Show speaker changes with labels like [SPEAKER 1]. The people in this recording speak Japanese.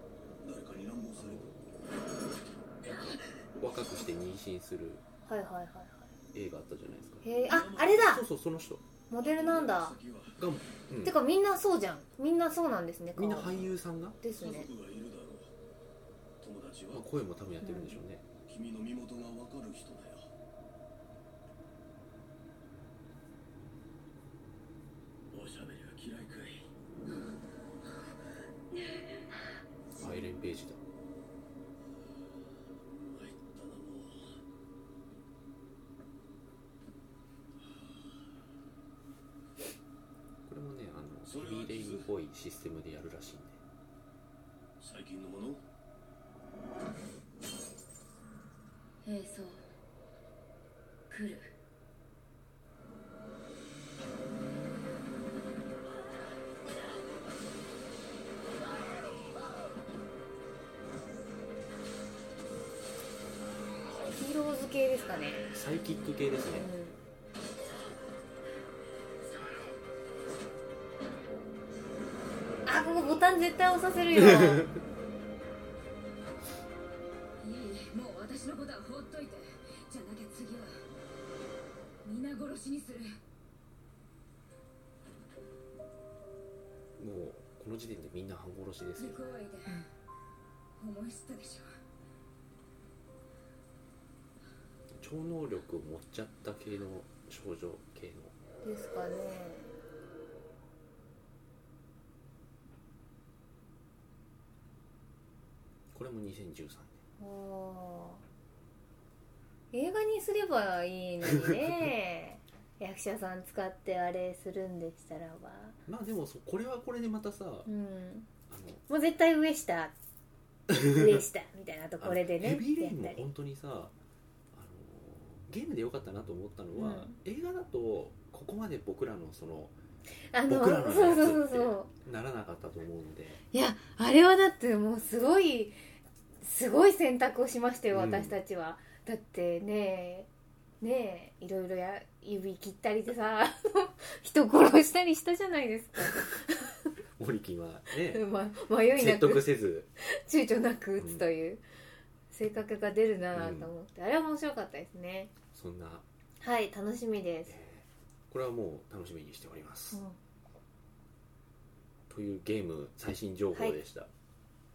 [SPEAKER 1] 若くして妊娠する
[SPEAKER 2] はいはいはいは
[SPEAKER 1] 映画あったじゃないですか
[SPEAKER 2] いへえああれだ
[SPEAKER 1] そうそうその人
[SPEAKER 2] モデルなんだ、
[SPEAKER 1] が、うん、
[SPEAKER 2] てかみんなそうじゃんみんなそうなんですね
[SPEAKER 1] みんな
[SPEAKER 2] 顔
[SPEAKER 1] 俳優さんが、ま
[SPEAKER 2] ですね
[SPEAKER 1] あ、声も多分やってるんでしょうね、
[SPEAKER 3] 君の身元がわかる人だよしゃべりは嫌いかい
[SPEAKER 1] アイレン・ページだ
[SPEAKER 3] 参ったなもう
[SPEAKER 1] これもねあのヘビーレインっぽいシステムでやるらしいんで
[SPEAKER 3] 最近のもの
[SPEAKER 4] 兵装来る
[SPEAKER 2] ヒーローズ系ですかね、
[SPEAKER 1] サイキック系ですね
[SPEAKER 2] うあここボタン絶対押させ るよ
[SPEAKER 5] いやいやもう私のことは放っといてじゃなきゃ次は皆殺しにする
[SPEAKER 1] もうこの時点でみんな半殺しです
[SPEAKER 5] 不
[SPEAKER 1] よ
[SPEAKER 5] 行為で思い知ったでしょ
[SPEAKER 1] 超能力を持っちゃった系の症状系の
[SPEAKER 2] ですかね
[SPEAKER 1] これも2013年
[SPEAKER 2] あー映画にすればいいのに ね役者さん使ってあれするんでしたらば
[SPEAKER 1] まあでもそこれはこれでまたさ、
[SPEAKER 2] うん
[SPEAKER 1] あの
[SPEAKER 2] もう絶対上 下上下みたいなとこれで
[SPEAKER 1] あ
[SPEAKER 2] ね
[SPEAKER 1] のヘビーレイ
[SPEAKER 2] や
[SPEAKER 1] ンも
[SPEAKER 2] ったり
[SPEAKER 1] 本当にさあのゲームでよかったなと思ったのは、映画だとここまで僕らのその
[SPEAKER 2] あの
[SPEAKER 1] 僕らの
[SPEAKER 2] そうそう
[SPEAKER 1] や
[SPEAKER 2] そう
[SPEAKER 1] つ
[SPEAKER 2] そう
[SPEAKER 1] ってならなかったと思うので
[SPEAKER 2] いやあれはだってもうすごいすごい選択をしましたよ
[SPEAKER 1] うん
[SPEAKER 2] 私たちは、だってねえねえいろいろや指切ったりでさ 人殺したりしたじゃないですか、
[SPEAKER 1] モリキンは ね
[SPEAKER 2] ま、迷いな
[SPEAKER 1] 説得
[SPEAKER 2] く
[SPEAKER 1] せず
[SPEAKER 2] 躊躇なく打つという性格が出るなぁと思って、あれは面白かったですね
[SPEAKER 1] そんな、
[SPEAKER 2] はい楽しみで
[SPEAKER 1] え
[SPEAKER 2] す、
[SPEAKER 1] ーこれはもう楽しみにしております、
[SPEAKER 2] うん
[SPEAKER 1] というゲーム最新情報でした、